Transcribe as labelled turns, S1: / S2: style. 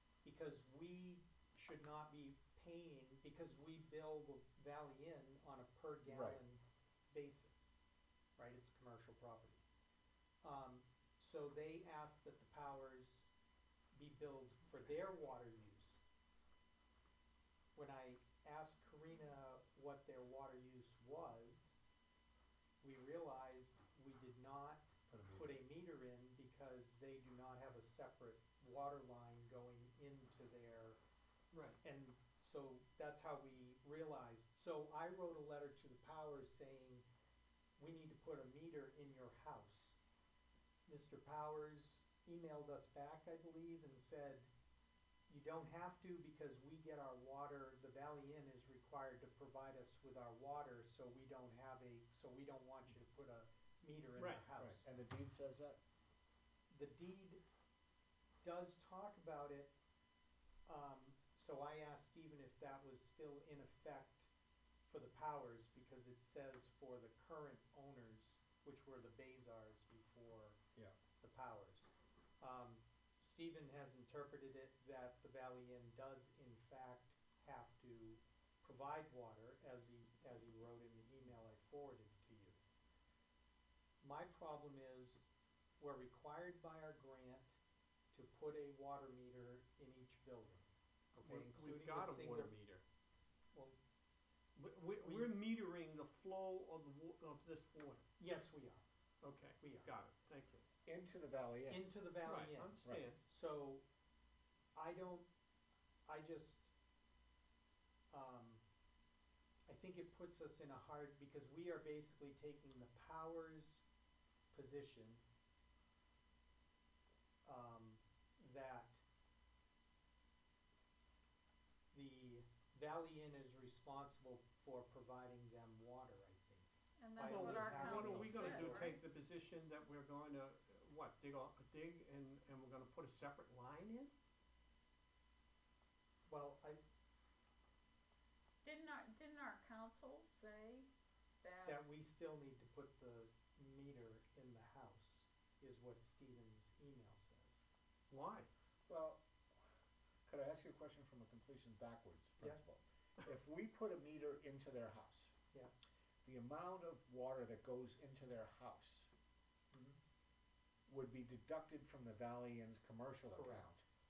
S1: because we should not be paying, because we bill the Valley Inn on a per gallon basis, right, it's commercial property. Um, so they asked that the powers be billed for their water use. When I asked Karina what their water use was, we realized we did not put a meter in because they do not have a separate water line going into their,
S2: Right,
S1: and so that's how we realized. So I wrote a letter to the Powers saying, we need to put a meter in your house. Mr. Powers emailed us back, I believe, and said, you don't have to because we get our water, the Valley Inn is required to provide us with our water, so we don't have a, so we don't want you to put a meter in
S3: Right,
S1: your house
S2: right, and the deed says that?
S1: the deed does talk about it. Um, so I asked Stephen if that was still in effect for the powers, because it says for the current owners, which were the Bazars before
S2: Yeah.
S1: the powers. Um, Stephen has interpreted it that the Valley Inn does in fact have to provide water, as he, as he wrote in the email I forwarded to you. My problem is, we're required by our grant to put a water meter in each building, okay,
S3: We've-
S1: including
S3: We've got
S1: the
S3: a
S1: single.
S3: water meter.
S1: Well-
S3: We, we,
S1: We-
S3: we're metering the flow of the wa- of this water,
S1: Yes, we are,
S3: okay,
S1: we are,
S3: got it, thank you.
S2: Into the Valley Inn.
S1: into the Valley Inn.
S3: Right, understand,
S1: So, I don't, I just, um, I think it puts us in a hard, because we are basically taking the powers position um, that the Valley Inn is responsible for providing them water, I think.
S4: And
S1: By
S4: that's
S1: the
S4: what
S1: way,
S4: our
S1: how-
S3: what are
S4: council
S3: we
S4: said,
S3: gonna do,
S4: right?
S3: take the position that we're gonna, uh, what, dig a, dig and, and we're gonna put a separate line in?
S1: Well, I,
S4: Didn't our, didn't our council say that,
S1: that we still need to put the meter in the house, is what Stephen's email says.
S3: Why?
S2: Well, could I ask you a question from a completion backwards
S1: Yeah.
S2: principle? If we put a meter into their house.
S1: Yeah.
S2: The amount of water that goes into their house would be deducted from the Valley Inn's commercial
S1: Mm-hmm. Correct.
S2: account.